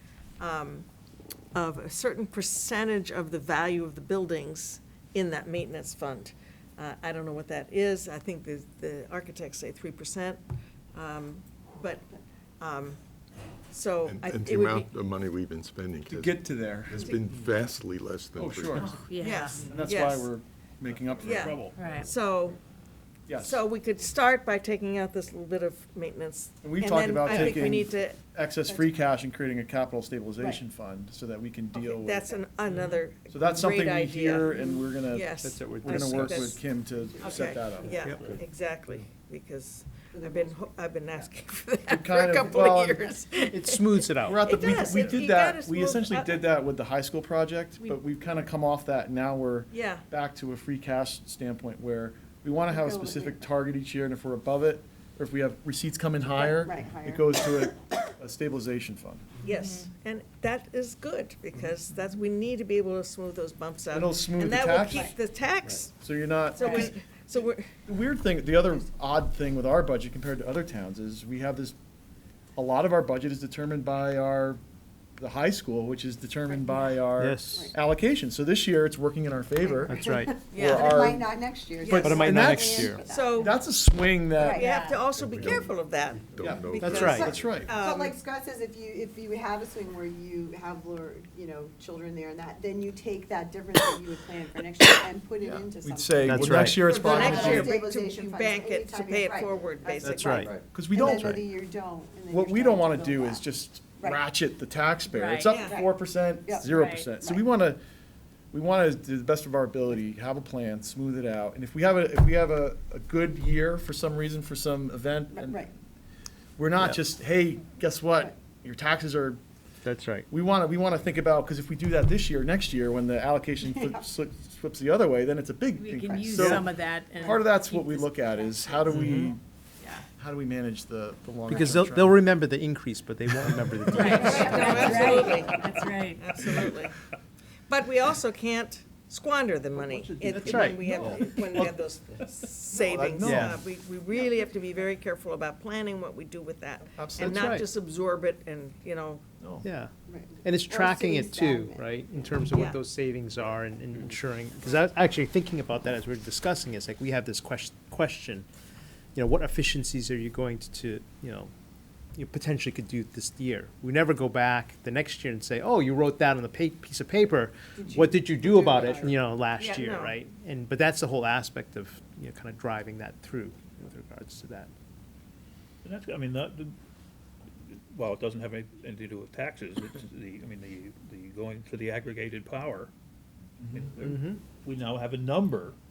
um, of a certain percentage of the value of the buildings in that maintenance fund. Uh, I don't know what that is, I think the, the architects say three percent, but, um, so. And I- and it the would be- amount of money we've been spending To has- get to there, has been vastly less than. oh, three sure, and percent. Yes, that's why yes. we're making up for Yeah. trouble, Right. So, yes. So we could start by taking out this little bit of maintenance. And we've talked then about I think we taking- need to, Excess free cash and creating a capital stabilization fund, so that we can deal with. that's an- another great idea. So that's something we hear, and we're gonna, Yes. That's what we're we're gonna I work think with that's- Kim to okay, set that up. Yeah, Yep. exactly, because For the I've been, most ho- I've been asking for that for kind a of- couple well, of and- years. It smooths it out. We're at the, It we, does. we It- you did gotta that, we smooth essentially out- did that with the high school project, We- but we've kind of come off that, now we're Yeah. back to a free cash standpoint where we want to have a Go with specific it. target each year, and if we're above it, or if we have receipts come in higher, right, higher. it goes to a, a stabilization fund. Yes, and that is good, because that's, we need to be able to smooth those bumps out. It'll smooth the And that will tax. keep the tax, So you're not, so we, because so we're, the weird thing, the other odd thing with our budget compared to other towns is we have this, a lot of our budget is determined by our, the high school, which is determined by our Yes, allocation. So this year, it's working in our favor. that's right. yeah. Or But it our- might not next year. But it so might it's not planned next for year. that. So That's a swing we that, Right. have to also be careful of that. yeah, Don't know. that's Because- right, that's right. But Um, like Scott says, if you, if you have a swing where you have, lower, you know, children there and that, then you take that difference that you would plan for next year and put it Yeah. into something. We'd say, well, That's next right. year it's For the probably. next gonna year, be- but to Stabilization funds, bank it, to anytime pay you- it right. forward, basically. That's right. Right. Because we And then the don't, year you don't. and then what you're we trying don't want to build do that. is just Right. ratchet the taxpayer. It's Right. up Yeah. four percent, Yep. zero Right. percent. So Right. we want to, we want to, do the best of our ability, have a plan, smooth it out. And if we have a, if we have a, a good year for some reason, for some event, Right, and Right, we're not just, hey, guess what? Right. Your taxes are That's right. we want to, we want to think about, because if we do that this year, next year, when the allocation Yeah. flips, slips- flips the other way, then it's a big We can increase. use So some of that and. part of that's what keep we this- look at is how do we, Yeah. how do we manage the, the longer Mm-hmm. Because term they'll, they'll trend? remember the increase, but they won't remember the Right, decrease. right, No, that's right. absolutely. That's right. Absolutely. But we also can't squander the money. It- That's when right. we have- When we have those savings. no. Uh, We, we really have to be very careful about planning what we do with that. And Absolutely. That's not right. just absorb it and, you know, No. Yeah, right. and it's Or tracking sitting it too, stagnant. right, in terms of Yeah. what those savings are and and ensuring, because I was actually thinking about that as we we're discussing, it's like, we have this question, question, you know, what efficiencies are you going to, to, you know, you potentially could do this year? We never go back the next year and say, oh, you wrote that on the pa- piece of paper, Did what you did you do do about about it, it? you know, Yeah, last year, no. right? And, but that's the whole aspect of, you know, kind of driving that through with regards to that. And that's, I mean, that, the- well, it doesn't have any- anything to do with taxes, it's the, I mean, the, the going to the aggregated power. I mean, Mm-hmm. there- We now have a number